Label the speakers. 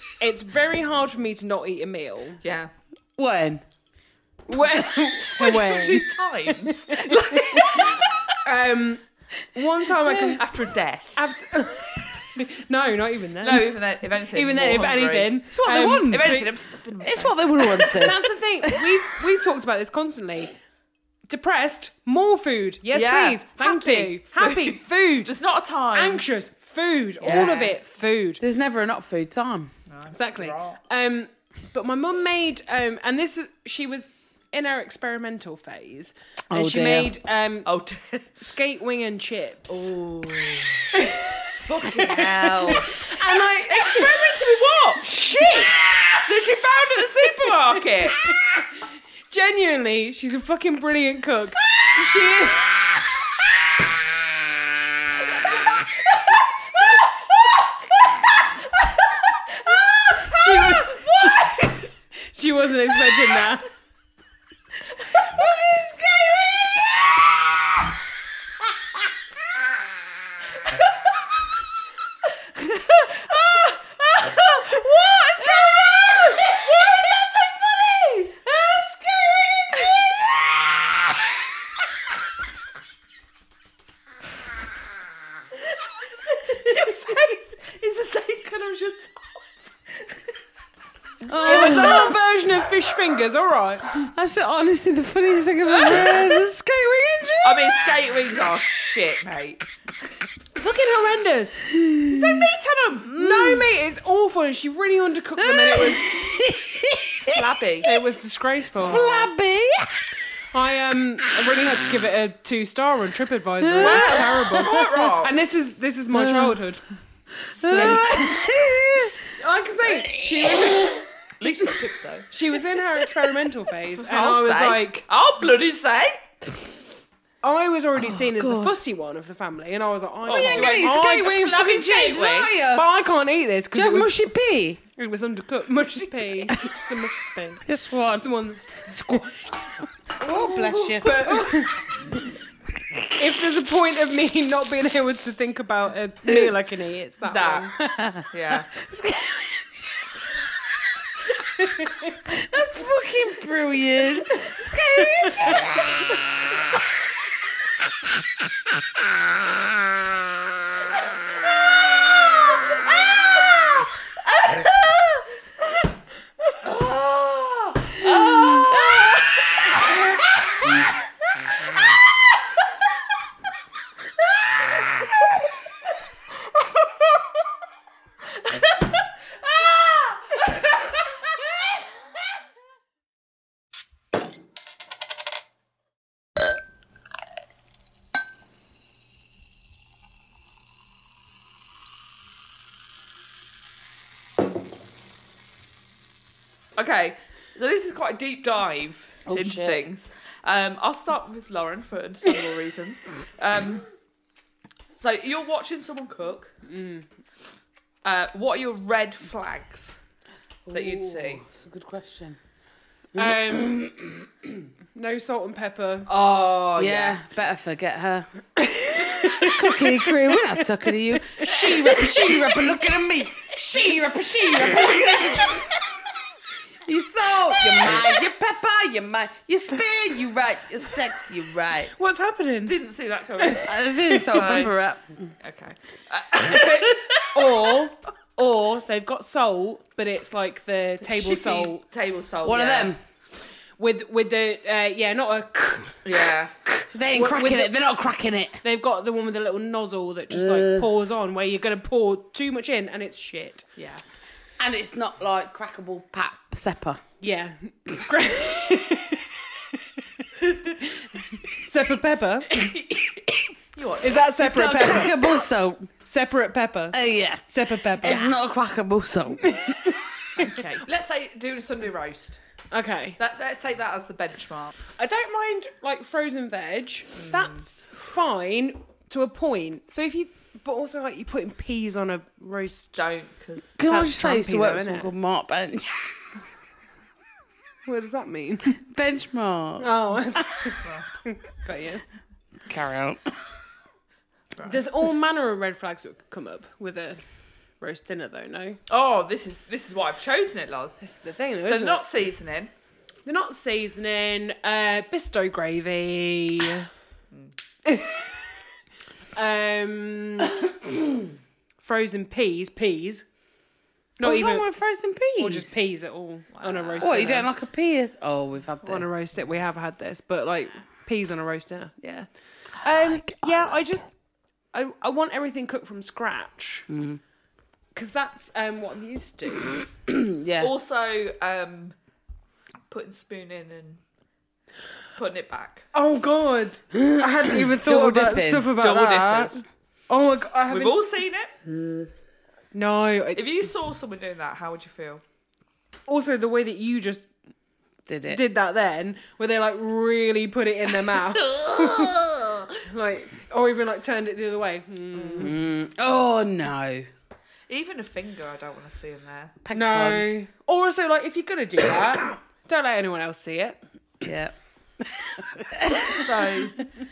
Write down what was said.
Speaker 1: it's very hard for me to not eat a meal
Speaker 2: yeah,
Speaker 3: When?
Speaker 1: When,
Speaker 2: Two times
Speaker 1: um, one time I can.
Speaker 2: after a death.
Speaker 1: After, no, not even then.
Speaker 2: No, even then, if anything,
Speaker 1: even then, if
Speaker 2: more hungry.
Speaker 1: anything, um,
Speaker 3: It's what they want.
Speaker 2: if anything, I'm stuffing.
Speaker 3: It's what they would have wanted.
Speaker 1: That's the thing. We've we've talked about this constantly. Depressed, more food. Yes,
Speaker 2: Yeah.
Speaker 1: please. Thank
Speaker 2: Happy,
Speaker 1: you. Happy food.
Speaker 2: There's not a time.
Speaker 1: Anxious food. All
Speaker 2: Yes.
Speaker 1: of it food.
Speaker 3: There's never a not food time.
Speaker 1: Exactly.
Speaker 2: Right.
Speaker 1: Um, but my mum made um, and this she was in her experimental phase, and
Speaker 3: Oh,
Speaker 1: she
Speaker 3: dear.
Speaker 1: made um,
Speaker 2: Oh, dear.
Speaker 1: skate wing and chips.
Speaker 2: fucking hell!
Speaker 1: And I
Speaker 2: Experimental with
Speaker 1: Oh,
Speaker 2: what? Shit that she found at the supermarket.
Speaker 1: genuinely, she's a fucking brilliant cook. She. she, wa- she wasn't expecting that.
Speaker 2: Your face is the same colour as your top. Oh.
Speaker 1: It was our version of fish fingers, alright.
Speaker 3: That's honestly the funniest thing I've ever heard. The skate wing
Speaker 2: I mean, skate wings are shit, mate.
Speaker 1: Fucking horrendous.
Speaker 2: Don't me tell them.
Speaker 1: No, mate, it's awful. And she really undercooked them and it was
Speaker 2: Flabby.
Speaker 1: it was disgraceful.
Speaker 3: Flabby.
Speaker 1: I um I really had to give it a two star on TripAdvisor. It was terrible.
Speaker 2: Quite wrong.
Speaker 1: And this is this is my childhood. Like I say, she was,
Speaker 2: At least it's chips, though.
Speaker 1: she was in her experimental phase, and
Speaker 2: I'll
Speaker 1: I was
Speaker 2: say.
Speaker 1: like,
Speaker 2: I'll bloody say.
Speaker 1: I was already
Speaker 2: Oh,
Speaker 1: seen as the
Speaker 3: God.
Speaker 1: fussy one of the family, and I was like, I,
Speaker 2: you ain't
Speaker 1: can't,
Speaker 2: gonna
Speaker 1: do
Speaker 2: eat
Speaker 1: it. I
Speaker 2: skate
Speaker 1: can't-
Speaker 2: wing
Speaker 1: Bloody
Speaker 2: fucking
Speaker 1: shit.
Speaker 2: chips, are
Speaker 1: But I can't eat this
Speaker 3: Do you
Speaker 1: because it,
Speaker 3: have
Speaker 1: was-
Speaker 3: mushy pea?
Speaker 1: it was undercooked. Mushy pea. Just the mushy pea.
Speaker 3: This one.
Speaker 1: Just the one.
Speaker 3: Oh, bless you.
Speaker 1: But if there's a point of me not being able to think about a meal I can eat, it's that.
Speaker 2: Nah.
Speaker 1: one.
Speaker 2: yeah.
Speaker 3: That's fucking brilliant. Skate wing
Speaker 2: Oh. Ah! Okay. So this is quite a deep dive
Speaker 3: Oh,
Speaker 2: into
Speaker 3: shit.
Speaker 2: things. Um, I'll start with Lauren for understandable reasons. Um, so you're watching someone cook. Uh, what are your red flags that you'd see?
Speaker 3: It's a good question.
Speaker 1: Um, no salt and pepper.
Speaker 2: Oh
Speaker 3: yeah, better forget her. Cookie crew, we're not talking to you. She rapper, she rapper, looking at me. She rapper, she rapper, looking at me. You salt, you mind, you pepper, you mind, you spin, you right, you sex, you right.
Speaker 1: What's happening?
Speaker 2: Didn't see that coming.
Speaker 3: I was Uh, doing salt
Speaker 2: Sorry.
Speaker 3: pepper rap.
Speaker 2: okay.
Speaker 1: or or they've got salt, but it's like the table
Speaker 2: Shitty
Speaker 1: salt
Speaker 2: Table salt.
Speaker 3: One
Speaker 2: yeah.
Speaker 3: of them.
Speaker 1: with with the uh, yeah, not a.
Speaker 2: Yeah.
Speaker 3: They ain't
Speaker 1: With-
Speaker 3: cracking
Speaker 1: with the-
Speaker 3: it. They're not cracking it.
Speaker 1: They've got the one with the little nozzle that just like pours on, where you're gonna pour too much in and it's shit.
Speaker 2: Yeah.
Speaker 3: And it's not like crackable pap sepper.
Speaker 1: Yeah. Great. separate pepper.
Speaker 2: You are
Speaker 1: Is that
Speaker 3: It's not
Speaker 1: separate pepper?
Speaker 3: crackable salt.
Speaker 1: Separate pepper.
Speaker 3: Oh yeah.
Speaker 1: Separate
Speaker 3: It's
Speaker 1: pepper.
Speaker 3: not crackable salt.
Speaker 2: okay. Let's say doing a Sunday roast.
Speaker 1: Okay.
Speaker 2: Let's let's take that as the benchmark.
Speaker 1: I don't mind like frozen veg. That's fine to a point. So if you, but also like you're putting peas on a roast.
Speaker 2: Don't because
Speaker 3: Can I
Speaker 1: That's
Speaker 3: just say I used to
Speaker 1: Trumpy
Speaker 3: work
Speaker 1: though,
Speaker 3: with someone
Speaker 1: innit?
Speaker 3: called Mark Ben-
Speaker 1: What does that mean?
Speaker 3: Benchmark.
Speaker 1: Oh, got you.
Speaker 3: Carry on.
Speaker 1: There's all manner of red flags that could come up with a roast dinner, though. No,
Speaker 2: oh, this is this is why I've chosen it, love.
Speaker 1: this is the thing, though,
Speaker 2: They're
Speaker 1: isn't
Speaker 2: not seasoning.
Speaker 1: it? They're not seasoning. Uh, Bisto gravy. um, frozen peas. Peas. Not
Speaker 3: What's
Speaker 1: even.
Speaker 3: wrong with frozen peas?
Speaker 1: or just peas at all on a roast.
Speaker 3: What, you
Speaker 1: dinner.
Speaker 3: don't like a pea? Oh, we've had this.
Speaker 1: on a roast dinner. We have had this, but like peas on a roast dinner. Yeah. Um, yeah, I just I, I want everything cooked from scratch because that's um, what I'm used to.
Speaker 3: Yeah.
Speaker 2: Also, um, putting spoon in and putting it back.
Speaker 1: oh God, I hadn't even
Speaker 3: Double dipping.
Speaker 1: about
Speaker 2: Double dippers.
Speaker 1: Oh my God, I
Speaker 2: We've
Speaker 1: haven't.
Speaker 2: all seen it.
Speaker 1: no. I-
Speaker 2: If you saw someone doing that, how would you feel?
Speaker 1: also, the way that you just
Speaker 3: did it.
Speaker 1: did that then, where they like really put it in their mouth, like, or even like turned it the other way. Mm.
Speaker 3: Oh, no.
Speaker 2: Even a finger, I don't want to see in there.
Speaker 3: Peg pon.
Speaker 1: No. Or also, like, if you're gonna do that, don't let anyone else see it.
Speaker 3: Yeah.
Speaker 1: So.